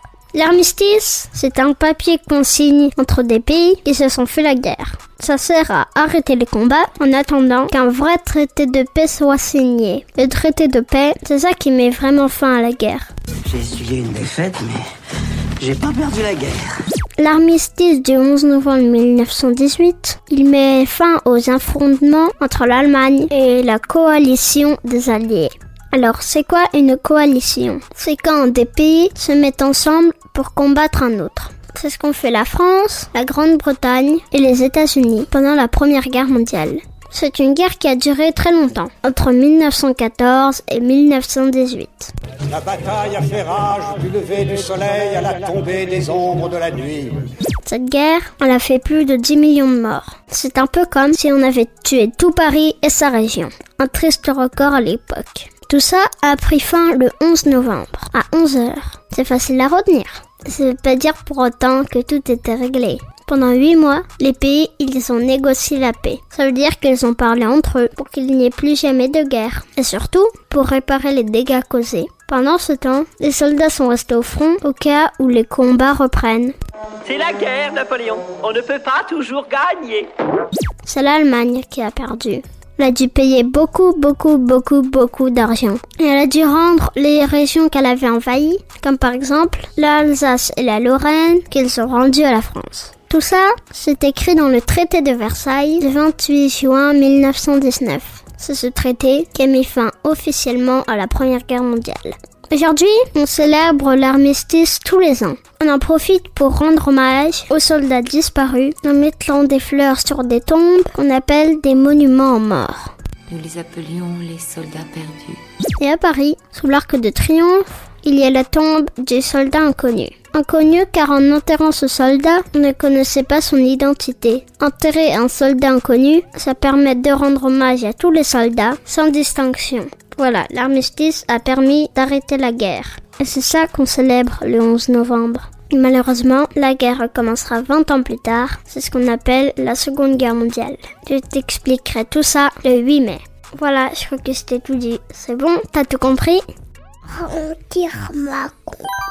L'armistice, c'est un papier qu'on signe entre des pays qui se sont fait la guerre. Ça sert à arrêter les combats en attendant qu'un vrai traité de paix soit signé. Le traité de paix, c'est ça qui met vraiment fin à la guerre. J'ai essuyé une défaite, mais j'ai pas perdu la guerre. L'armistice du 11 novembre 1918, il met fin aux affrontements entre l'Allemagne et la coalition des Alliés. Alors, c'est quoi une coalition? C'est quand des pays se mettent ensemble pour combattre un autre. C'est ce qu'ont fait la France, la Grande-Bretagne et les États-Unis pendant la Première Guerre mondiale. C'est une guerre qui a duré très longtemps, entre 1914 et 1918. La bataille a fait rage du lever du soleil à la tombée des ombres de la nuit. Cette guerre, elle a fait plus de 10 millions de morts. C'est un peu comme si on avait tué tout Paris et sa région. Un triste record à l'époque. Tout ça a pris fin le 11 novembre, à 11h. C'est facile à retenir. Ça veut pas dire pour autant que tout était réglé. Pendant huit mois, les pays, ils ont négocié la paix. Ça veut dire qu'ils ont parlé entre eux pour qu'il n'y ait plus jamais de guerre. Et surtout, pour réparer les dégâts causés. Pendant ce temps, les soldats sont restés au front au cas où les combats reprennent. C'est la guerre, Napoléon. On ne peut pas toujours gagner. C'est l'Allemagne qui a perdu. Elle a dû payer beaucoup, beaucoup, beaucoup, beaucoup d'argent. Et elle a dû rendre les régions qu'elle avait envahies, comme par exemple l'Alsace et la Lorraine, qu'ils ont rendues à la France. Tout ça, c'est écrit dans le traité de Versailles du 28 juin 1919. C'est ce traité qui a mis fin officiellement à la Première Guerre mondiale. Aujourd'hui, on célèbre l'armistice tous les ans. On en profite pour rendre hommage aux soldats disparus en mettant des fleurs sur des tombes qu'on appelle des monuments aux morts. Nous les appelions les soldats perdus. Et à Paris, sous l'arc de triomphe, il y a la tombe du soldat inconnu. Inconnu car en enterrant ce soldat, on ne connaissait pas son identité. Enterrer un soldat inconnu, ça permet de rendre hommage à tous les soldats, sans distinction. Voilà, l'armistice a permis d'arrêter la guerre. Et c'est ça qu'on célèbre le 11 novembre. Malheureusement, la guerre recommencera 20 ans plus tard. C'est ce qu'on appelle la Seconde Guerre mondiale. Je t'expliquerai tout ça le 8 mai. Voilà, je crois que c'était tout dit. C'est bon T'as tout compris? On tire ma